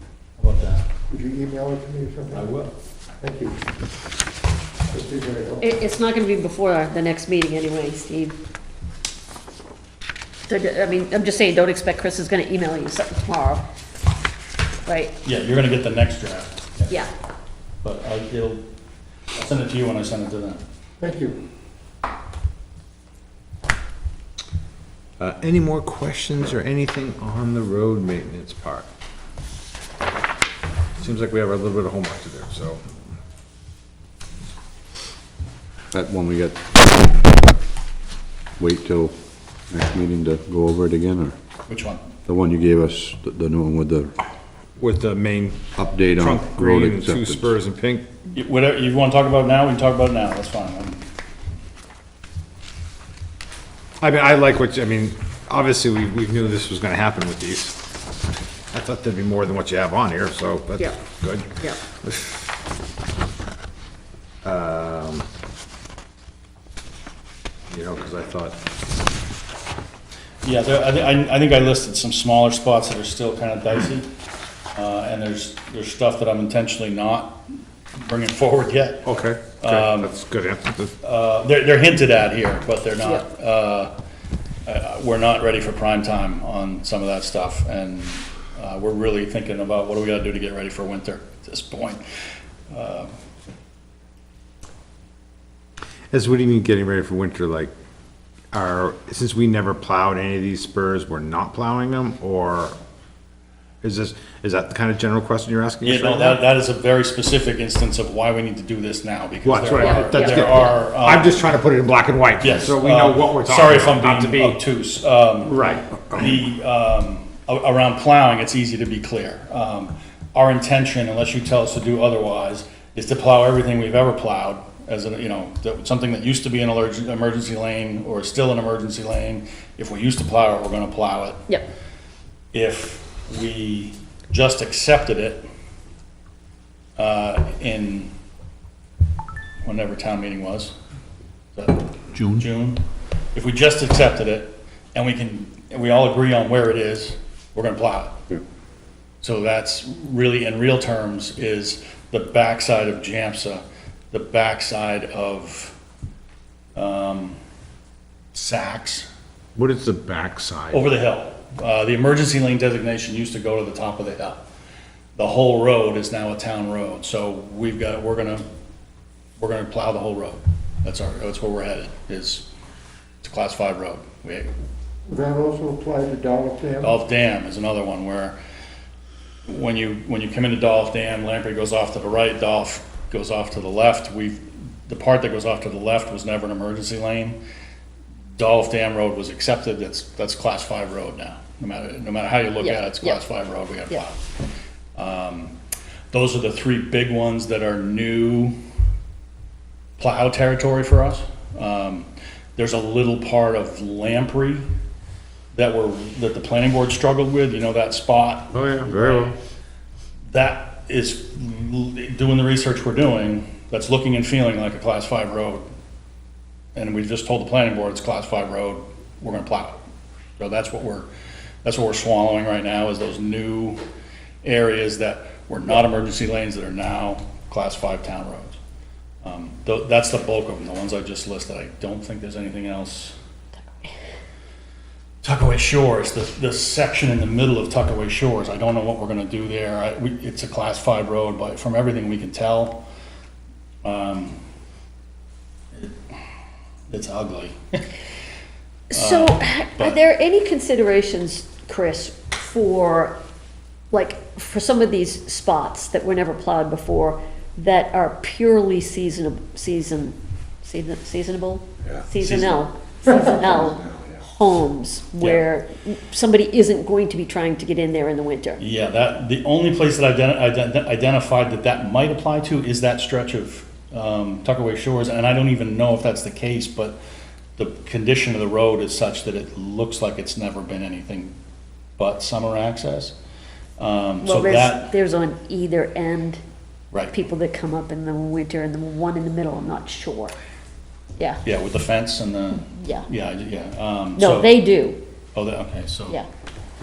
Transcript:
How about that? Would you email it to me or something? will. Thank you. oh, That'd be very helpful. It, it's not gonna be before the next meeting anyway, Steve. So, I mean, I'm just saying, don't expect Chris is gonna email you something tomorrow. Right, Yeah, you're gonna get the next draft. yeah. But I'll, it'll, I'll send it to you when I send it to them. Thank you. Uh, any more questions or anything on the road maintenance part? Seems like we have a little bit of homework to do, so. That one we got, wait till next meeting to go over it again, or Which one? the one you gave us, the- the new one with the With the main update on trunk road green and two acceptance? spurs and pink, You- Whatever, you wanna talk about it now, we can talk about it now, that's fine. I'm- I mean, I like what, you- I mean, obviously, we, we knew this was gonna happen with these. I thought there'd be more than what you have on here, so Yeah. that's good. Yeah. You know, because I thought, Yeah, there, I, thi- I, I think I listed some smaller spots that are still kind of dicey. Uh, and there's, there's stuff that I'm intentionally not bringing forward yet. okay, Um, okay, that's good answer. Uh, they're, they're hinted at here, but they're not, Yeah. uh, uh, we're not ready for prime time on some of that stuff. And, uh, we're really thinking about what do we gotta do to get ready for winter at this point. As what do you mean getting ready for winter, like, are, since we never plowed any of these spurs, we're not plowing them, or is this, is that the kind of general question you're asking? us Yeah, no, right that, now? that is a very specific instance of why we need to do this now, Well, because that's there what I- are, that's there good. are. um, I'm just trying to put it in black and white, yes, so we know uh, what we're Sorry talking if I'm about, not to being be. obtuse. Um, Right, The, um, a- around plowing, it's easy to be clear. Um, Our intention, unless you tell us to do otherwise, is to plow everything we've ever plowed as, a you know, that- something that used to be an allerg- emergency lane or is still an emergency lane. If we used to plow it, we're gonna plow it. Yep, If we just accepted it uh, in whenever town meeting was, the- June. June, if we just accepted it, and we can, and we all agree on where it is, we're gonna plow Yeah. it. So that's really, in real terms, is the backside of JAMSA, the backside of, um, Saks, What is the backside? over the hill. Uh, the emergency lane designation used to go to the top of the hill. The whole road is now a town road, so we've got, we're gonna, we're gonna plow the whole road. That's our, that's where we're headed, is it's a class five road. We, Would that also apply to Dollar Dam? Dolph Dam is another one where when you, when you come into Dolph Dam, Lamprey goes off to the right, Dolph goes off to the left. We've, the part that goes off to the left was never an emergency lane. Dolph Dam Road was accepted, that's, that's class five road now. No matter, no matter how you look at it, it's Yeah, yeah. class five road, we gotta Yeah. plow. Um, Those are the three big ones that are new plow territory for us. Um, There's a little part of Lamprey that were, that the planning board struggled with, you know, that spot Oh, yeah, very well. that is l- doing the research we're doing, that's looking and feeling like a class five road. And we just told the planning board it's class five road, we're gonna plow it. So that's what we're, that's what we're swallowing right now is those new areas that were not emergency lanes that are now class five town roads. Um, tho- that's the bulk of them, the ones I just listed. I don't think there's anything else. Tuckaway Shores, the, the section in the middle of Tuckaway Shores, I don't know what we're gonna do there. I, we, it's a class five road, but from everything we can tell, um, it's ugly. so are Uh, but- there any considerations, Chris, for, like, for some of these spots that were never plowed before that are purely seasonable, season, season, seasonable? Seasonal, seasonal homes where somebody isn't going to be trying to get in there in the winter. Yeah, that, the only place that I've ident- ident- identified that that might apply to is that stretch of, um, Tuckaway Shores, and I don't even know if that's the case, but the condition of the road is such that it looks like it's never been anything but summer access. Um, so Well, that, there's, there's on either end, right. people that come up in the winter and the one in the middle, I'm not sure. Yeah, Yeah, with the fence and the, yeah. yeah, yeah. um, No, so- they do, Oh, they- okay, so yeah.